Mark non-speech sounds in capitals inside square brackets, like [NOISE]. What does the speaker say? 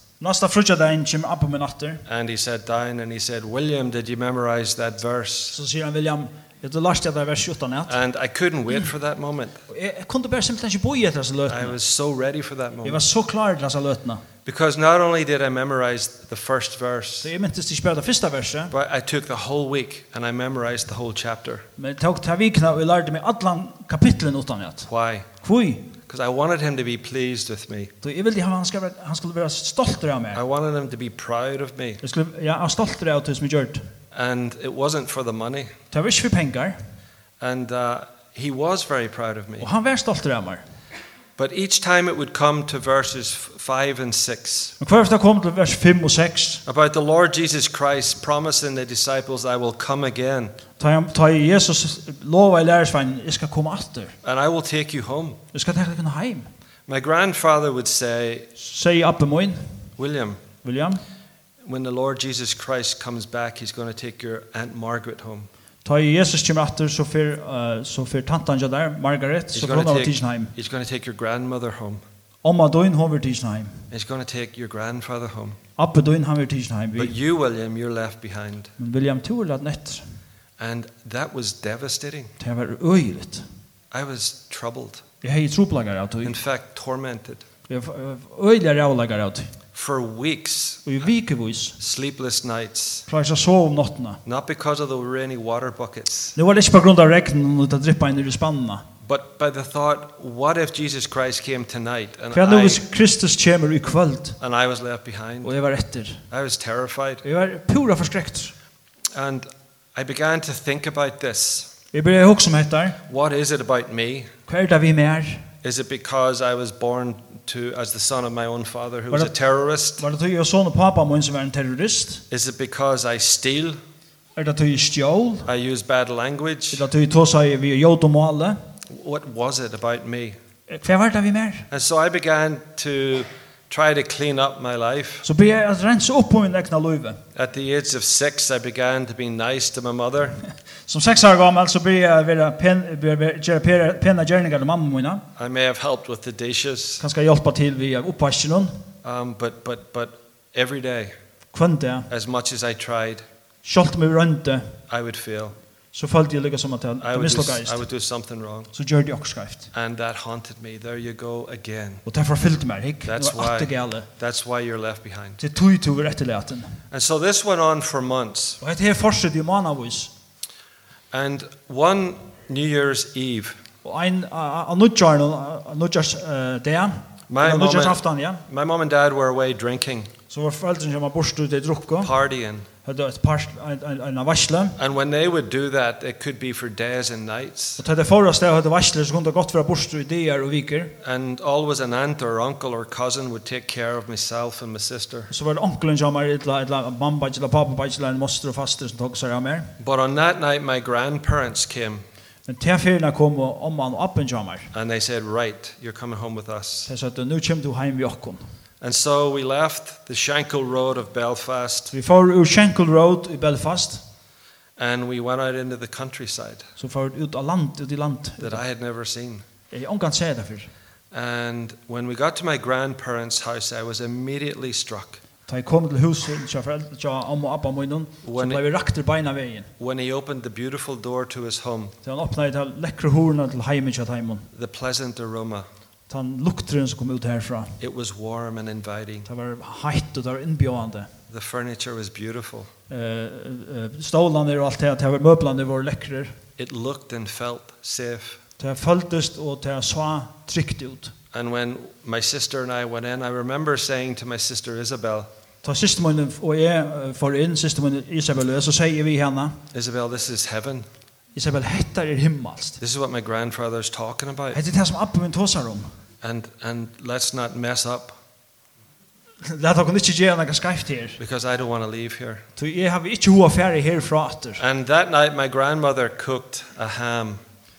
Nasta frutja dagen kjem Abba min atter, and he sat down and he said, William, did you memorize that verse? så sier han William, jeg du lærte jeg deg vers 17 i at. And I couldn't wait for that moment. Og Jeg jeg kunne bare simpelthen ikke bo i etter hans I løtene. was so ready for that Jeg moment. var så klar til hans løtene. Because not only did I memorize the first verse, Så jeg myntes ikke bare det første verset, But I took the whole week and I memorized the whole chapter. Men jeg tok til vikna og jeg lærte meg allan kapitlen utan at. Why? Hvor? Because I wanted him to be pleased with me. Så jeg ville han, skal, være- han skulle være stolter av meg. I wanted him to be proud of me. Jeg skulle, ja, han stolter av det som jeg gjør. And it wasn't for the money. Det var ikke for penger, And uh, he was very proud of me. og han var stolter av meg. But each time it would come to verses f- 5 and 6 Men hver efter kom til vers 5 og 6, about the Lord Jesus Christ promising the disciples, I will come again ta, han- ta Jesus lova i lærersveien, jeg skal komme atter. and I will take you home. Jeg skal tenke deg heim. My grandfather would say, Sier Abbe Moin, William, William, when the Lord Jesus Christ comes back, he's going to take your Aunt Margaret home. Ta i Jesus kommer atter, så fer, uh, så fer tantan ja der, Margaret, He's så fer gonna hun av take- Tidsheim. He's going to take your grandmother home. Omma døgn hun var Tidsheim. He's going to take your grandfather home. Abbe døgn han var Tidsheim. But Men you, William, you're left behind. William er Thor lad nett. And that was devastating. Det var øyeligt. I was troubled, Jeg hei troplagar av tøy. in fact, tormented. Jeg øyelige rævlagar av tøy. For weeks, Og i vikevis, sleepless nights, klarer jeg så sov om nottene. not because of the rainy water buckets, Det var ikke på grunn av regnen og det drippa inn i spannene. but by the thought, what if Jesus Christ came tonight and For nå I, hvis Kristus kommer i kvöld, and I was left behind? og jeg var etter. I was terrified. Jeg var pura forskrekt. And I began to think about this. Jeg ble hokk som heter, What is it about me? hva er det vi mer? Is it because I was born to as the son of my own father who was Well, a terrorist? Var det tøy og sånn og pappa min som var en terrorist? Is it because I steal? Er det tøy stjål? I use bad language? Er det tøy tåsa i vi er jord og måle? What was it about me? Eh, Hva var det vi mer? And so I began to try to clean up my life. Så ble jeg at rense opp på min egna løyve. At the age of 6 I began to be nice to my mother. Som seks år gammel så ble jeg være pen, ble- ble- gjøre pera- pena gjerninger til mamma mine. I may have helped with the dishes, Kanskje hjelpa til vi oppvasken noen. um, but but but every day Kvønte jeg. as much as I tried, Kjølt meg rønte. I would fail. Så følte jeg lykke som at jeg I jeg would, do, s- mislukket. I would do something wrong. Så gjør det også skreft. And that haunted me. There you go again. Og derfor fyllte meg, ikke? That's det var why, alltid gale. that's why you're left behind. Til tog tog var etterleten. And so this went on for months. Og dette her fortsatte i månedvis. And one New Year's Eve, Og en av nødgjørn, av nødgjørs det, my av mom, nødgjørs and, aftan, ja. my mom and dad were away drinking, Så var foreldrene som var borst ut i drukko, partying. hadde et par, en, en, en av varsle. And when they would do that, it could be for days and nights. Og til det forrige stedet hadde varsle, så kunne det godt være borst i der og viker. And always an aunt or uncle or cousin would take care of myself and my sister. Og så var det onkelen som var et eller mamma, et eller pappa, et eller en moster og faster som tog seg av mer. But on that night, my grandparents came Men til ferien kom og omman og appen som var. and they said, Right, you're coming home with us. Så jeg sa at nå kommer du hjem vi okken. And so we left the Shankill Road of Belfast Så vi får ur Shankill Road i Belfast, and we went out into the countryside så får vi ut av land, ut i land. that I had never seen. Jeg omgang sier det for. And when we got to my grandparents' house, I was immediately struck. Da jeg kom til huset, tja foreldre, tja amma og abba munnen, så When ble vi rakt til beina veien. When he opened the beautiful door to his home, Så han åpnet de lekre horene til heimen tja heimen. the pleasant aroma, Så han lukteren som kom ut herfra. it was warm and inviting. Det var heitt og det var innbjående. The furniture was beautiful. Uh, uh, stålene og alt det, det var møblene var lekre. It looked and felt safe. Det føltes og det så trygt ut. And when my sister and I went in, I remember saying to my sister Isabel, Ta siste munnen, og jeg uh, får inn siste munnen Isabel, og så sier vi henne, Isabel, this is heaven. Isabel, hettar er himmelst. This is what my grandfather's talking about. Hette det som abba um? min tåsar [LAUGHS] om. And, and let's not mess up Læt dere ikke gjøre noe skreft her. because I don't want to leave here. Så jeg har ikke hoa ferdig herfra atter. And that night, my grandmother cooked a ham.